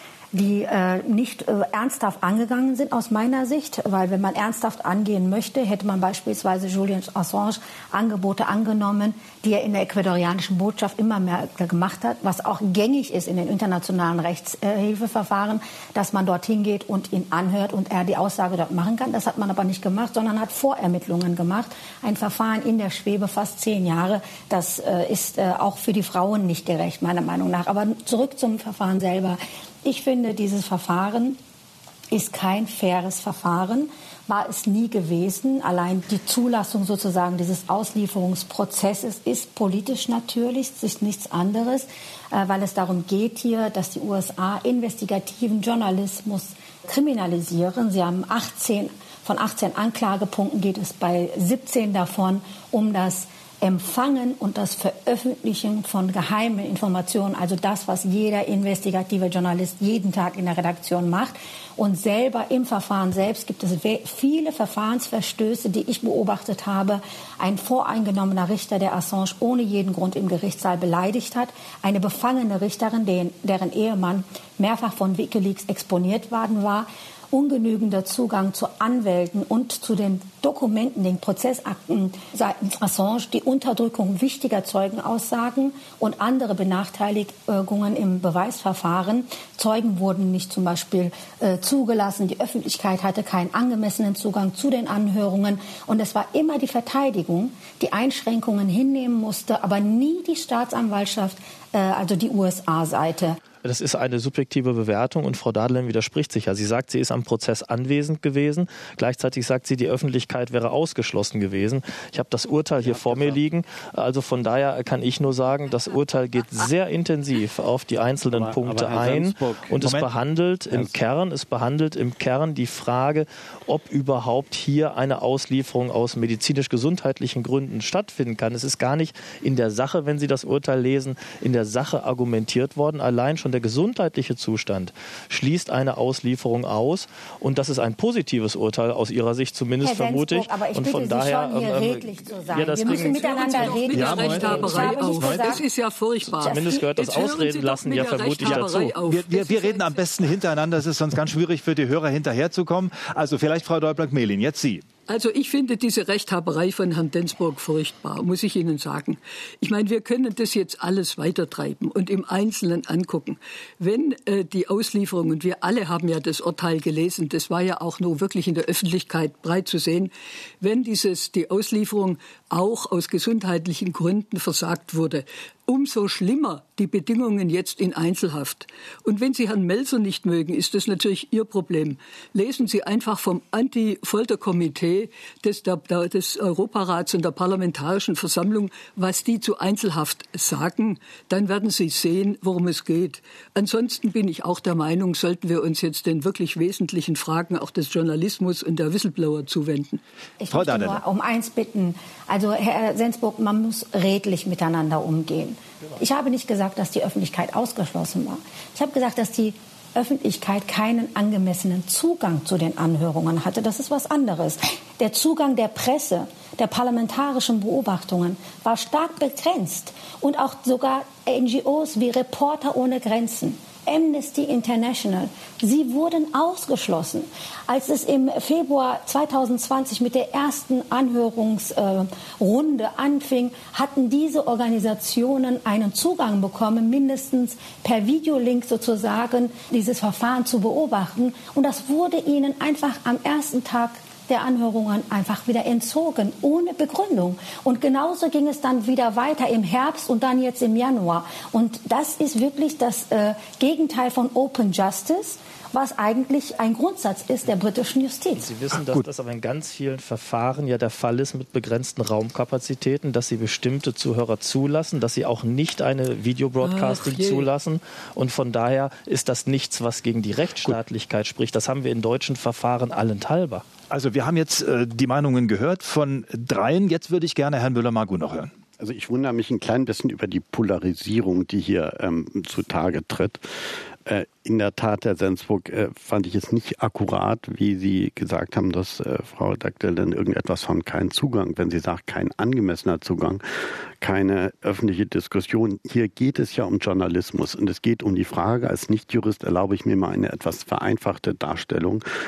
die äh, nicht äh, ernsthaft angegangen sind aus meiner Sicht, weil wenn man ernsthaft angehen möchte, hätte man beispielsweise Julian Assange Angebote angenommen, die er in der ecuadorianischen Botschaft immer mehr gemacht hat, was auch gängig ist in den internationalen Rechtshilfeverfahren, dass man dorthin geht und ihn anhört und er die Aussage dort machen kann. Das hat man aber nicht gemacht, sondern hat Vorermittlungen gemacht. Ein Verfahren in der Schwebe fast zehn Jahre. Das äh, ist äh, auch für die Frauen nicht gerecht, meiner Meinung nach. Aber zurück zum Verfahren selber. Ich finde, dieses Verfahren ist kein faires Verfahren, war es nie gewesen. Allein die Zulassung sozusagen dieses Auslieferungsprozesses ist politisch natürlich, ist nichts anderes, äh, weil es darum geht hier, dass die USA investigativen Journalismus kriminalisieren. Sie haben 18, von 18 Anklagepunkten geht es bei 17 davon um das Empfangen und das Veröffentlichen von geheimen Informationen, also das, was jeder investigative Journalist jeden Tag in der Redaktion macht. Und selber im Verfahren selbst gibt es viele Verfahrensverstöße, die ich beobachtet habe. Ein voreingenommener Richter, der Assange ohne jeden Grund im Gerichtssaal beleidigt hat. Eine befangene Richterin, deren Ehemann mehrfach von Wikileaks exponiert worden war ungenügender Zugang zu Anwälten und zu den Dokumenten, den Prozessakten seitens Assange, die Unterdrückung wichtiger Zeugenaussagen und andere Benachteiligungen im Beweisverfahren. Zeugen wurden nicht zum Beispiel äh, zugelassen, die Öffentlichkeit hatte keinen angemessenen Zugang zu den Anhörungen und es war immer die Verteidigung, die Einschränkungen hinnehmen musste, aber nie die Staatsanwaltschaft, äh, also die USA-Seite. Das ist eine subjektive Bewertung und Frau Dadelin widerspricht sich ja. Sie sagt, sie ist am Prozess anwesend gewesen. Gleichzeitig sagt sie, die Öffentlichkeit wäre ausgeschlossen gewesen. Ich habe das Urteil hier ja, vor mir liegen. Also von daher kann ich nur sagen, das Urteil geht sehr intensiv auf die einzelnen aber, Punkte aber ein und Moment. es behandelt im Kern, es behandelt im Kern die Frage, ob überhaupt hier eine Auslieferung aus medizinisch-gesundheitlichen Gründen stattfinden kann. Es ist gar nicht in der Sache, wenn Sie das Urteil lesen, in der Sache argumentiert worden. Allein schon der gesundheitliche Zustand schließt eine Auslieferung aus. Und das ist ein positives Urteil aus Ihrer Sicht zumindest, Herr vermute ich. Aber ich und von Sie daher, schon, hier ähm, ähm, redlich zu sein. Ja, das Wir müssen miteinander reden. Ja, Rechthaberei auf. Das ist ja furchtbar. Zumindest gehört das Ausreden lassen ja vermutlich dazu. Wir, wir, wir reden am besten hintereinander. Es ist sonst ganz schwierig für die Hörer hinterherzukommen. Also vielleicht Frau Däubler-Melin, jetzt Sie. Also ich finde diese Rechthaberei von Herrn Densburg furchtbar, muss ich Ihnen sagen. Ich meine, wir können das jetzt alles weitertreiben und im Einzelnen angucken. Wenn äh, die Auslieferung, und wir alle haben ja das Urteil gelesen, das war ja auch nur wirklich in der Öffentlichkeit breit zu sehen, wenn dieses, die Auslieferung auch aus gesundheitlichen Gründen versagt wurde, umso schlimmer die Bedingungen jetzt in Einzelhaft. Und wenn Sie Herrn Melzer nicht mögen, ist das natürlich Ihr Problem. Lesen Sie einfach vom Anti-Folter-Komitee des, des Europarats und der Parlamentarischen Versammlung, was die zu Einzelhaft sagen. Dann werden Sie sehen, worum es geht. Ansonsten bin ich auch der Meinung, sollten wir uns jetzt den wirklich wesentlichen Fragen auch des Journalismus und der Whistleblower zuwenden. Ich möchte nur um eins bitten. Also, Herr Sensburg, man muss redlich miteinander umgehen. Ich habe nicht gesagt, dass die Öffentlichkeit ausgeschlossen war. Ich habe gesagt, dass die Öffentlichkeit keinen angemessenen Zugang zu den Anhörungen hatte. Das ist was anderes. Der Zugang der Presse, der parlamentarischen Beobachtungen war stark begrenzt. Und auch sogar NGOs wie Reporter ohne Grenzen Amnesty International. Sie wurden ausgeschlossen. Als es im Februar 2020 mit der ersten Anhörungsrunde anfing, hatten diese Organisationen einen Zugang bekommen, mindestens per Videolink sozusagen dieses Verfahren zu beobachten. Und das wurde ihnen einfach am ersten Tag der Anhörungen einfach wieder entzogen, ohne Begründung. Und genauso ging es dann wieder weiter im Herbst und dann jetzt im Januar. Und das ist wirklich das äh, Gegenteil von Open Justice was eigentlich ein Grundsatz ist der britischen Justiz. Sie wissen, dass das aber in ganz vielen Verfahren ja der Fall ist mit begrenzten Raumkapazitäten, dass Sie bestimmte Zuhörer zulassen, dass Sie auch nicht eine Videobroadcasting zulassen. Und von daher ist das nichts, was gegen die Rechtsstaatlichkeit Gut. spricht. Das haben wir in deutschen Verfahren allenthalber. Also wir haben jetzt äh, die Meinungen gehört von dreien. Jetzt würde ich gerne Herrn Müller-Magu noch hören. Also ich wundere mich ein klein bisschen über die Polarisierung, die hier ähm, zutage tritt. Äh, in der Tat, Herr Sensburg, äh, fand ich es nicht akkurat, wie Sie gesagt haben, dass äh, Frau Dagdel dann irgendetwas von keinen Zugang, wenn sie sagt, kein angemessener Zugang, keine öffentliche Diskussion. Hier geht es ja um Journalismus und es geht um die Frage, als Nichtjurist erlaube ich mir mal eine etwas vereinfachte Darstellung,